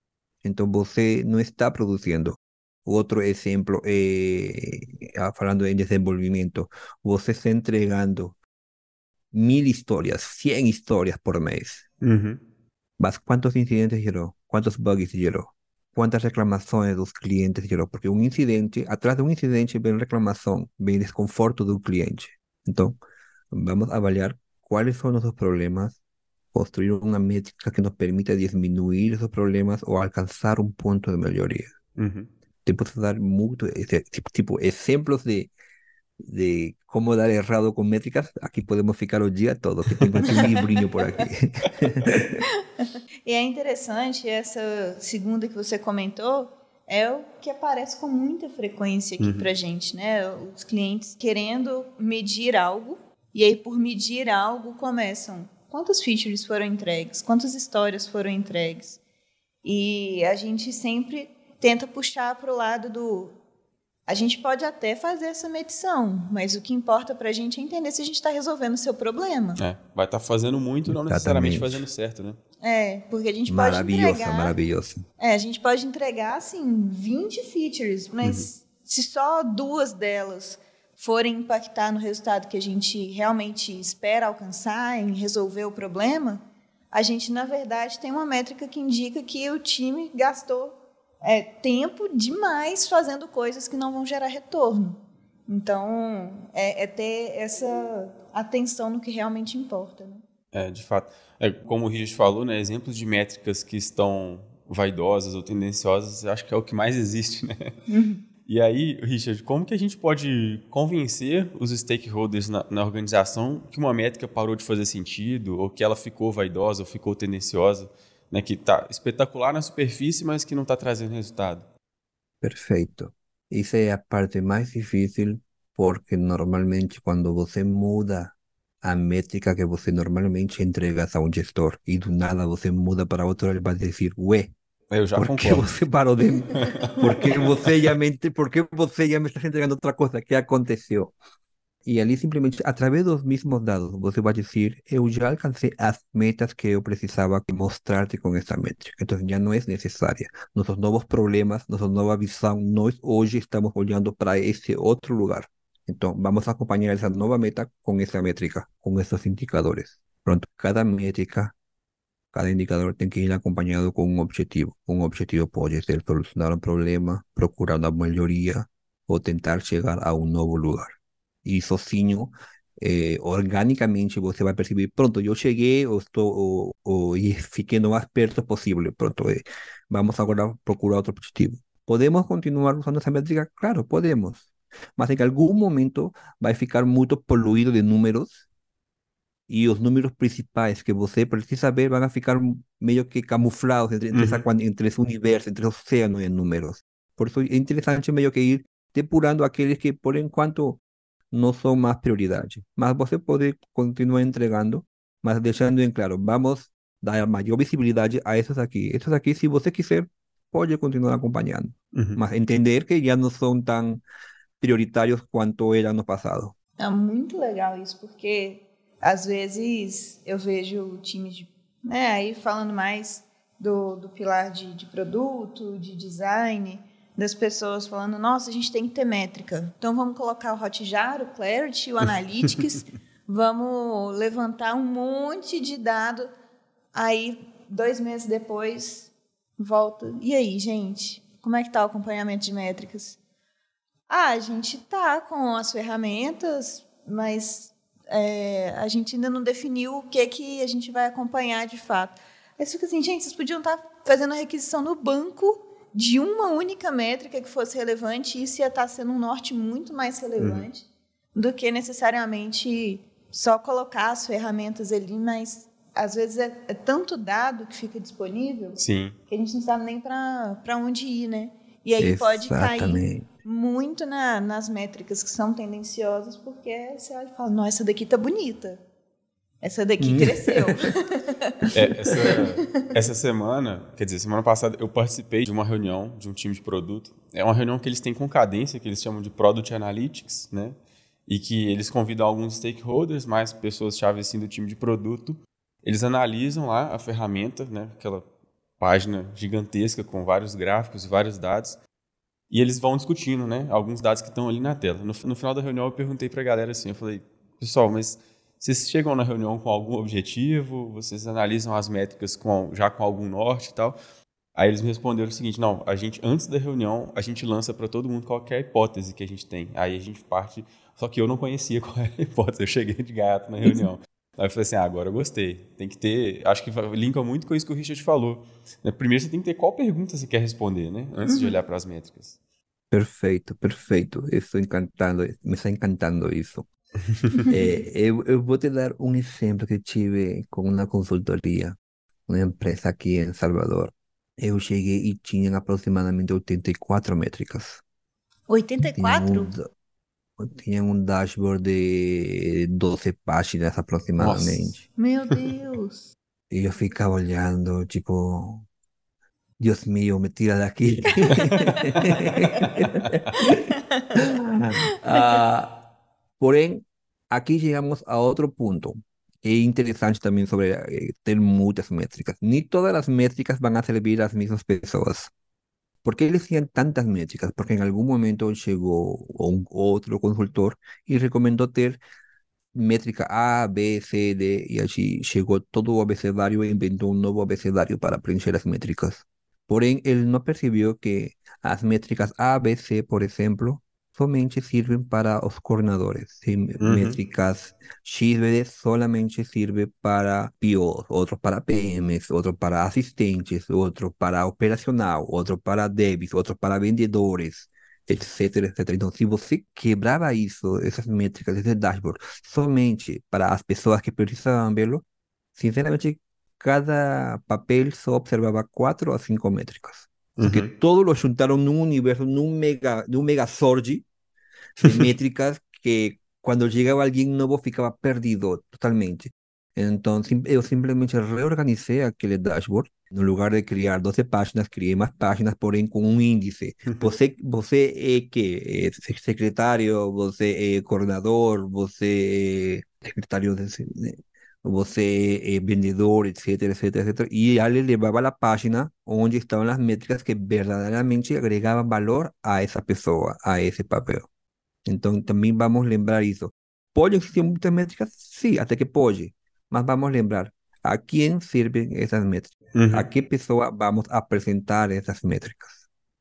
Então você não está produzindo. Outro exemplo, é, falando em desenvolvimento, você está entregando mil histórias, 100 histórias por mês. Uhum. Mas quantos incidentes gerou? Quantos bugs gerou? Quantas reclamações dos clientes gerou? Porque um incidente, atrás de um incidente vem reclamação, vem desconforto do cliente. Então, Vamos a avaliar cuáles son nuestros problemas, construir una métrica que nos permita disminuir esos problemas o alcanzar un punto de mejoría. Uhum. Te puedo dar muchos tipo, ejemplos de de cómo dar errado con métricas, aquí podemos ficar o dia todo, que tengo aqui um livrinho por aqui. e é interessante essa segunda que você comentou, é o que aparece com muita frequência aqui uhum. para gente, né? Os clientes querendo medir algo e aí por medir algo começam quantas features foram entregues, quantas histórias foram entregues e a gente sempre tenta puxar para o lado do a gente pode até fazer essa medição, mas o que importa para a gente é entender se a gente está resolvendo o seu problema. É, vai estar tá fazendo muito, não necessariamente fazendo certo, né? É, porque a gente pode entregar... Maravilhoso, É, a gente pode entregar, assim, 20 features, mas uhum. se só duas delas forem impactar no resultado que a gente realmente espera alcançar, em resolver o problema, a gente, na verdade, tem uma métrica que indica que o time gastou é, tempo demais fazendo coisas que não vão gerar retorno. Então, é, é ter essa atenção no que realmente importa. Né? É, de fato. É, como o Richard falou, né, exemplos de métricas que estão vaidosas ou tendenciosas, acho que é o que mais existe, né? Uhum. E aí, Richard, como que a gente pode convencer os stakeholders na, na, organização que uma métrica parou de fazer sentido, ou que ela ficou vaidosa, ou ficou tendenciosa? né, que está espetacular na superfície, mas que não está trazendo resultado. Perfeito. Isso é a parte mais difícil, porque normalmente quando você muda a métrica que você normalmente entrega a um gestor e do nada você muda para outro, ele vai dizer, ué, eu já por concordo. você parou de... porque você já me... porque você já me está entregando outra coisa? Que aconteceu? E ali simplesmente, através dos mesmos dados, você vai dizer, eu já alcancei as metas que eu precisava mostrar-te com essa métrica. Então já não é necessária. Nossos novos problemas, nossa nova visão, nós hoje estamos olhando para esse outro lugar. Então vamos acompanhar essa nova meta com essa métrica, com esses indicadores. Pronto, cada métrica, cada indicador tem que ir acompanhado com um objetivo. Um objetivo pode ser solucionar um problema, procurar uma melhoria ou tentar chegar a um novo lugar e sozinho, eh, organicamente você vai perceber, pronto, eu cheguei, ou estou, ou, ou, e perto possível, pronto, eh, vamos agora procurar outro objetivo. Podemos continuar usando essa métrica? Claro, podemos. Mas em algum momento vai ficar muito poluído de números e os números principais que você precisa ver vão ficar meio que camuflados entre, entre, essa, entre esse universo, entre o oceano de números. Por isso é interessante meio que ir depurando aqueles que, por enquanto, não são mais prioridade. Mas você pode continuar entregando, mas deixando em claro, vamos dar maior visibilidade a esses aqui. Esses aqui, se você quiser, pode continuar acompanhando. Uhum. Mas entender que já não são tão prioritários quanto eram no passado. É muito legal isso, porque às vezes eu vejo times de, né, aí falando mais do, do pilar de, de produto, de design, das pessoas falando, nossa, a gente tem que ter métrica. Então vamos colocar o Hotjar, o Clarity, o Analytics, vamos levantar um monte de dado. Aí, dois meses depois, volta. E aí, gente? Como é que está o acompanhamento de métricas? Ah, a gente está com as ferramentas, mas é, a gente ainda não definiu o que, que a gente vai acompanhar de fato. Aí você fica assim, gente, vocês podiam estar fazendo a requisição no banco de uma única métrica que fosse relevante, isso ia estar sendo um norte muito mais relevante uhum. do que necessariamente só colocar as ferramentas ali, mas às vezes é, é, tanto dado que fica disponível Sim. que a gente não sabe nem para onde ir, né? E aí Exatamente. pode cair muito na, nas métricas que são tendenciosas, porque você olha e fala, nossa, essa daqui tá bonita. Essa daqui hum. cresceu. é, essa, essa semana, quer dizer, semana passada, eu participei de uma reunião de um time de produto. É uma reunião que eles têm com cadência, que eles chamam de Product Analytics, né? E que eles convidam alguns stakeholders, mais pessoas-chave assim do time de produto. Eles analisam lá a ferramenta, né? Aquela página gigantesca com vários gráficos e vários dados. E eles vão discutindo, né? Alguns dados que estão ali na tela. No, no final da reunião, eu perguntei para a galera assim, eu falei, pessoal, mas vocês chegam na reunião com algum objetivo? Vocês analisam as métricas com, já com algum norte e tal? Aí eles me responderam o seguinte: não, a gente antes da reunião a gente lança para todo mundo qualquer hipótese que a gente tem. Aí a gente parte. Só que eu não conhecia qual era a hipótese. Eu cheguei de gato na reunião. Aí eu falei assim: ah, agora eu gostei. Tem que ter. Acho que linka muito com isso que o Richard falou. Né, primeiro você tem que ter qual pergunta você quer responder, né? Antes uhum. de olhar para as métricas. Perfeito, perfeito. Estou encantado, me está encantando isso. É, eu, eu vou te dar um exemplo que tive com uma consultoria, uma empresa aqui em Salvador. Eu cheguei e tinham aproximadamente 84 métricas. Tinham 84? Um, da- tinham um dashboard de 12 páginas Nossa. aproximadamente. Meu Deus. E eu ficava olhando, tipo, Dios mío, me tira daqui. Ah, porém, aqui chegamos a outro ponto. que É interessante também sobre eh, ter muitas métricas. Nem todas as métricas vão a servir às mesmas pessoas. ¿Por qué eles tinham tantas métricas? Porque em algum momento chegou um outro consultor e recomendou ter métrica A, B, C, D, e assim chegou todo o abecedário e inventou um novo abecedário para preencher as métricas. Porém, ele não percebeu que as métricas A, B, C, por exemplo, somente servem para os coordenadores. Métricas X, B, D solamente serve para POs, outro para PMs, outro para assistentes, outro para operacional, outro para devs, outro para vendedores, etc, etc. Então, se você quebrava isso, essas métricas, esse dashboard, somente para as pessoas que precisavam vê-lo, sinceramente, cada papel só observava quatro a cinco métricas. Porque Uhum. todos lo juntaram num universo, num mega, num megazord de métricas que quando chegava alguém novo ficava perdido totalmente. Então, sim- eu simplesmente reorganizei aquele dashboard. No lugar de criar 12 páginas, criei mais páginas, porém com um índice. Você, você é que? É se- secretário, você é coordenador, você é secretário de, se- de- você é vendedor, etc, etc, etc. E ele levava a página onde estavam as métricas que verdadeiramente agregavam valor a essa pessoa, a esse papel. Então, também vamos lembrar isso. Pode existir muitas métricas? Sim, até que pode. Mas vamos lembrar a quem servem essas métricas. A Uhum. que pessoa vamos apresentar essas métricas.